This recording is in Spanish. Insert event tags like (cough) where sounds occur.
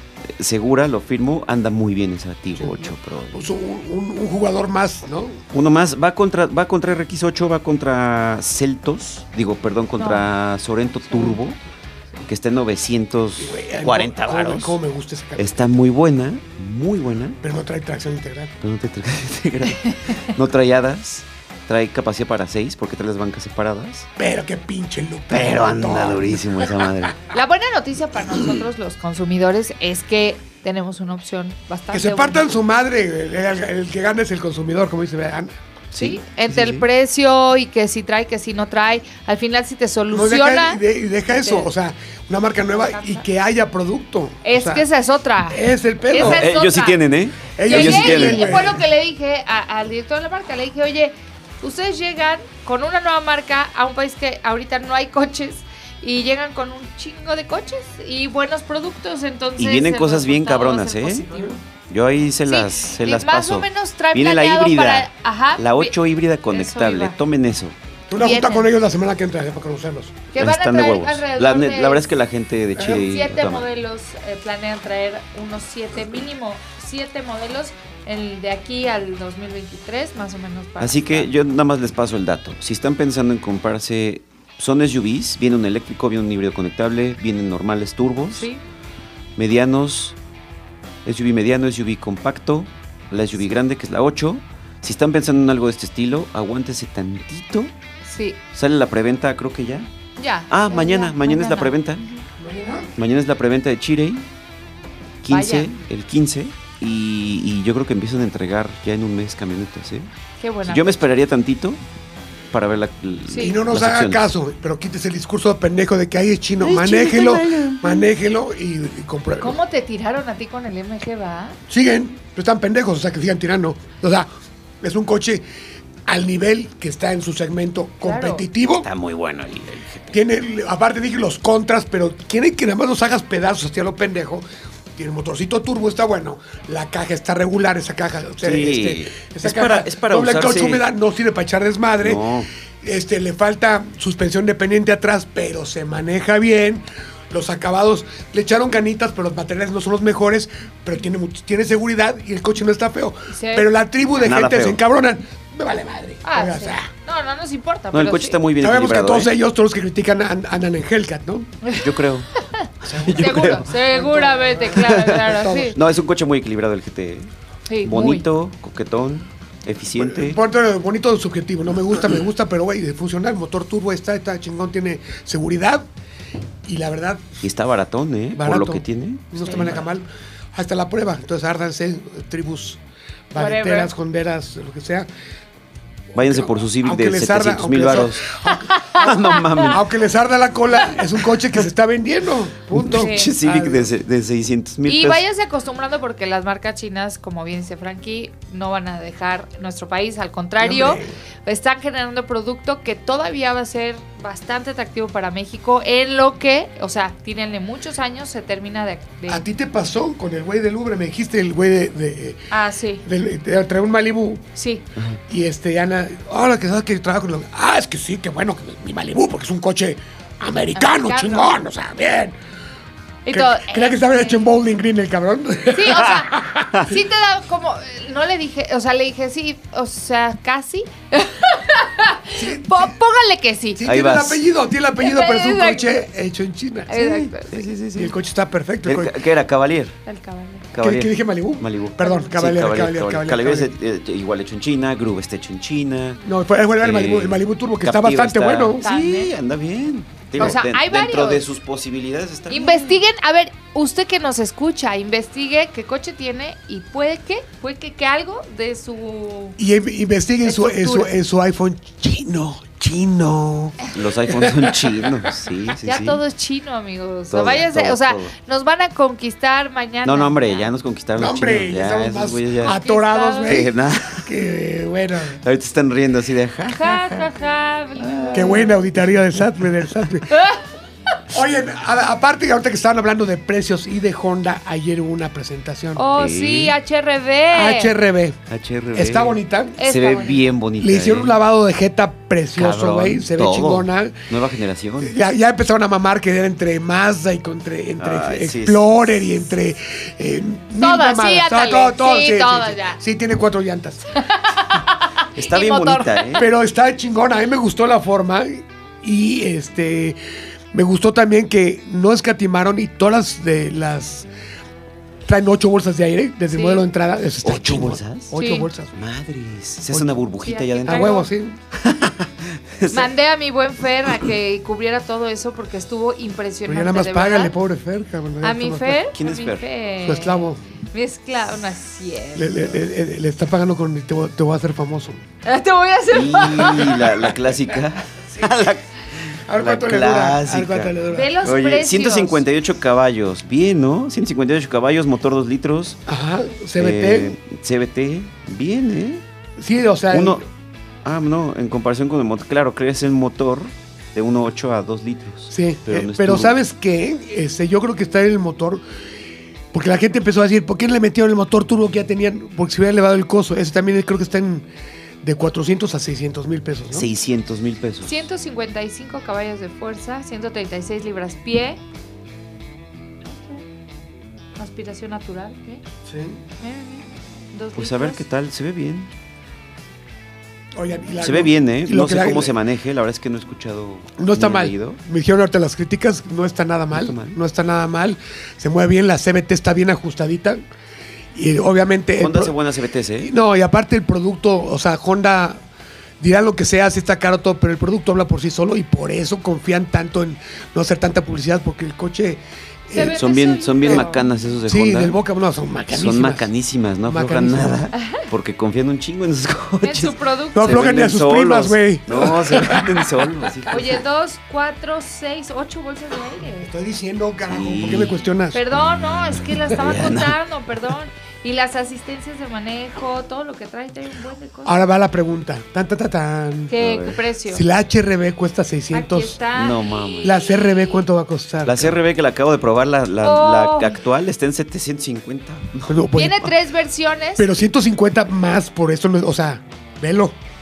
segura, lo firmo, anda muy bien esa Tigo 8 Pro. Pues un, un- un jugador más, ¿no? Uno más, va contra, va contra RX8, va contra Celtos, digo, perdón, contra Sorento Turbo, que está en 940 Cómo me- varos. Cómo me gusta esa carretera. Está muy buena, muy buena. Pero no trae tracción integral. Pero no te trae (laughs) integral. No trae hadas. Trae capacidad para 6 porque trae las bancas separadas. Pero qué pinche look. Pero anda No. durísimo esa (laughs) madre. La buena noticia para nosotros, los consumidores, es que tenemos una opción bastante. Que se partan buena. su madre. El, el- el que gana es el consumidor, como dice Ana. Sí, entre sí, el sí. precio y que si trae, que si no trae. Al final, si te No, deja, soluciona. y de- y deja eso, Sí. o sea, una marca nueva y que haya producto. Es O sea, que esa es otra. es el pedo. Esa es- Eh, ellos sí otra. tienen, ¿eh? Ellos Ellos sí Llegué tienen. y güey. fue lo que le dije a- al director de la marca. Le dije, oye, ustedes llegan con una nueva marca a un país que ahorita no hay coches y llegan con un chingo de coches y buenos productos. Entonces, Y vienen el cosas bien resultado va a cabronas, ser ¿eh? positivo. Yo ahí se Sí, las, se y las más paso. o menos trae Viene la planeado híbrida. para- ajá, la vi- 8 híbrida conectable. iba. Tomen eso. Una junta vienen. con ellos la semana que entra, ya para conocerlos. Que van a Están de traer huevos. alrededor La, de ne- la verdad es que la gente de Chile. siete modelos. eh, planean traer unos siete, mínimo siete modelos el de aquí al 2023, más o menos. para- Así que yo nada más les paso el dato. Si están pensando en comprarse. Son SUVs, viene un eléctrico, viene un híbrido conectable, vienen normales turbos, Sí. medianos, SUV mediano, SUV compacto, la SUV grande que es la 8. Si están pensando en algo de este estilo, aguántese tantito. Sí, Sale la preventa, creo que ya. ya. Ah, ya, mañana, ya, mañana es la preventa. Mañana es la preventa de Chirey. 15, Vaya. el 15. Y, y yo creo que empiezan a entregar ya en un mes camionetas, ¿eh? Qué buena. Yo me esperaría tantito para ver la. Sí. Y no nos las haga opciones. caso, pero quítese el discurso pendejo de que ahí es chino. manéjelo, manéjelo y, y compruébelo. ¿Cómo te tiraron a ti con el MG, va? Siguen, pero están pendejos, o sea, que sigan tirando. O sea, es un coche al nivel que está en su segmento Claro. competitivo. Está muy bueno. el- el- Tiene, aparte dije los contras, pero quieren que nada más los hagas pedazos hacia lo pendejo. Tiene el motorcito turbo, está bueno. La caja está regular, esa caja. o sea, este, Sí. esa Es para- es para doble usarse- caucho húmeda, no sirve para echar desmadre. No. Este, le falta suspensión dependiente atrás, pero se maneja bien. Los acabados le echaron canitas, pero los materiales no son los mejores, pero tiene, much- tiene seguridad y el coche no está feo. Sí. Pero la tribu de Nada gente se feo. encabronan. me vale madre. Ah, Pero, o sí. sea, No, no nos importa. No, el pero coche sí. está muy (laughs) bien Sabemos que equilibrado. todos ¿eh? ellos, todos los que critican an- andan en Hellcat, ¿no? Yo creo. Yo Seguro, creo. seguramente, claro, claro, sí. No, es un coche muy equilibrado el GT. Sí, muy. ¿eh? Bonito, coquetón, eficiente. Bonito, bonito subjetivo, no me gusta, me gusta, pero güey, de funcionar, el motor turbo está, está chingón, tiene seguridad y la verdad, Y está baratón, ¿eh? barato. Por lo que tiene. No se maneja mal. Hasta la prueba, entonces árdanse, tribus, Whatever. barreteras, honderas, lo que sea. Váyanse por su Civic Aunque de les arda, 700 mil aunque baros. (laughs) no mames. Aunque les arda la cola, es un coche que se está vendiendo, (laughs) punto. Pinche Civic de, se- de 600 mil Y pesos. váyanse acostumbrando porque las marcas chinas, como bien dice Frankie, no van a dejar nuestro país. Al contrario, están generando producto que todavía va a ser bastante atractivo para México, en lo que, o sea, tienenle muchos años, se termina de... de- A ti te pasó con el güey del Uber, me dijiste el güey de, de, Ah, sí, del- de- trae un Malibu sí. y este Ana, ahora que sabes que trabajo con los- Ah, es que sí, que bueno, que mi Malibu, porque es un coche americano, Americano. chingón, o sea, bien. Y Cre- todo, Creía que estaba este, hecho en Bowling Green el cabrón. (laughs) Sí, o (laughs) sea, sí te da como. eh, No le dije, o sea, le dije sí, o sea, casi. (laughs) Po- póngale que sí. Sí, tiene Ahí el vas. apellido, tiene el apellido, pero es un Exacto. coche hecho en China. Exacto. Sí, sí, sí, sí. Y el coche está perfecto. el El coche- ca- ¿Qué era? Cavalier. El caballero. ¿Qué, Cavalier. qué dije Malibu? Malibu. Perdón, Sí, Cavalier, Cavalier, Cavalier. Cavalier es, Cavalier. eh, igual hecho en China, Groove está hecho en China. No, fue, fue el, Eh, Malibu, el Malibu Turbo, que está Captiva bastante bueno. Sí, anda bien. Digo, O sea, hay Dentro varios. de sus posibilidades (laughs) está bien. Investiguen, a ver, usted que nos escucha, investigue qué coche tiene y puede que, puede que, que algo de su. Y in- investiguen su, en, su, Estructura. en su iPhone chino, chino. Los iPhones son (laughs) chinos, sí, sí, ya sí. todo es chino, amigos. Todo, Váyase, todo, o sea, todo. nos van a conquistar mañana. No, no, hombre, ya nos conquistaron No, los chinos. hombre, ya Ya, estamos esos más güeyes (laughs) ya. atorados, Sí, güey. nada. Qué bueno. Ahorita están riendo así de ja. Ja, ja, ja. (laughs) Qué buena auditoría del SAT, güey, del SAT. (laughs) güey. Oye, a- aparte que ahorita que estaban hablando de precios y de Honda, ayer hubo una presentación. Oh, eh. sí, Sí. HRB. HRB. HRB. Está bonita. Está Se ve bonita. bien bonita. Le hicieron eh. un lavado de jeta precioso, Cabrón, güey. Se ve todo. chingona. Nueva generación. Ya, ya empezaron a mamar que era entre Mazda y contra, entre Ay, sí, Explorer y entre. eh, mil Todas, mamadas. sí, Todo, ándale. todo, todo, Sí, sí, sí, todas, sí. ya. Sí, tiene cuatro llantas. Está (laughs) Y bien motor. bonita, ¿eh? (laughs) Pero está chingona. A mí me gustó la forma. Y este. Me gustó también que no escatimaron y todas las de las. Traen ocho bolsas de aire desde Sí. el modelo de entrada. Eso está ¿Ocho chingón. bolsas? Ocho Sí. bolsas. güey. Madres. Se hace una burbujita Sí, allá aquí A Claro. adentro. huevo, sí. Mandé a mi buen Fer a que cubriera todo eso porque estuvo Pero impresionante. ya nada más de págale, verdad. pobre Fer, cabrón. A mi Fer. ¿Quién a es mi Fer? Su esclavo. Mi esclavo, no es cierto. Le, le- le- le- le está pagando con. Te, voy- te voy a hacer famoso. Ah, Te voy a hacer. Y (laughs) la, la clásica. La- A ver La cuánto le dura. A ver clásica. cuánto le dura. Ve (laughs) los Oye, precios. 158 caballos. Bien, ¿no? 158 caballos, motor 2 litros. Ajá, CBT. eh, CBT. Bien, ¿eh? sí, o sea. Uno. Ah, no, en comparación con el motor. Claro, crees el motor de 1.8 a 2 litros. Sí, pero, no es pero turbo. ¿sabes qué? Este, yo creo que está en el motor. Porque la gente empezó a decir, ¿por qué le metieron el motor turbo que ya tenían? Porque se hubiera elevado el costo. Ese también creo que está en de 400 a 600 mil pesos, ¿no? 600 mil pesos. 155 caballos de fuerza, 136 libras pie. Aspiración natural, ¿qué? Sí. Mira, mira. Dos Pues a ver qué litros. tal. Se ve bien. Oigan, y la- Se ve bien, ¿eh? y lo No que sé la- cómo se maneje. La verdad es que no he escuchado. No está ni he mal. leído. Me dijeron ahorita las críticas, no está nada mal, está mal. no está nada mal. Se mueve bien, la CBT está bien ajustadita. Y obviamente... el Honda pro- hace buenas CBTs, ¿eh? No, y aparte el producto, o sea, Honda dirá lo que sea, si está caro todo, pero el producto habla por sí solo y por eso confían tanto en no hacer tanta publicidad porque el coche Se eh, ve Son bien, solito. son bien macanas esos de sí, Honda. del boca no son macanísimas. Son macanísimas, no aflojan Macanísimas. nada. (laughs) Porque confían un chingo en sus En coches. su producto. No Se aflojan ni a venden sus primas, güey. (laughs) No, se venden solos. hijo. Oye, dos, cuatro, seis, ocho bolsas de aire. Estoy diciendo, carajo, Sí. ¿por qué me cuestionas? Perdón, no, es que la (laughs) estaba contando, perdón. Y las asistencias de manejo, todo lo que trae, trae un buen de cosas. Ahora va la pregunta. Tan, tan, tan, tan. ¿Qué A ver. precio? Si la HRB cuesta 600, No mames. la CRB cuánto va a costar? La CRB que la acabo de probar, la, la- Oh. la actual, está en 750. No, No, pues, Tiene tres versiones. pero 150 más por eso, no es- o sea, velo.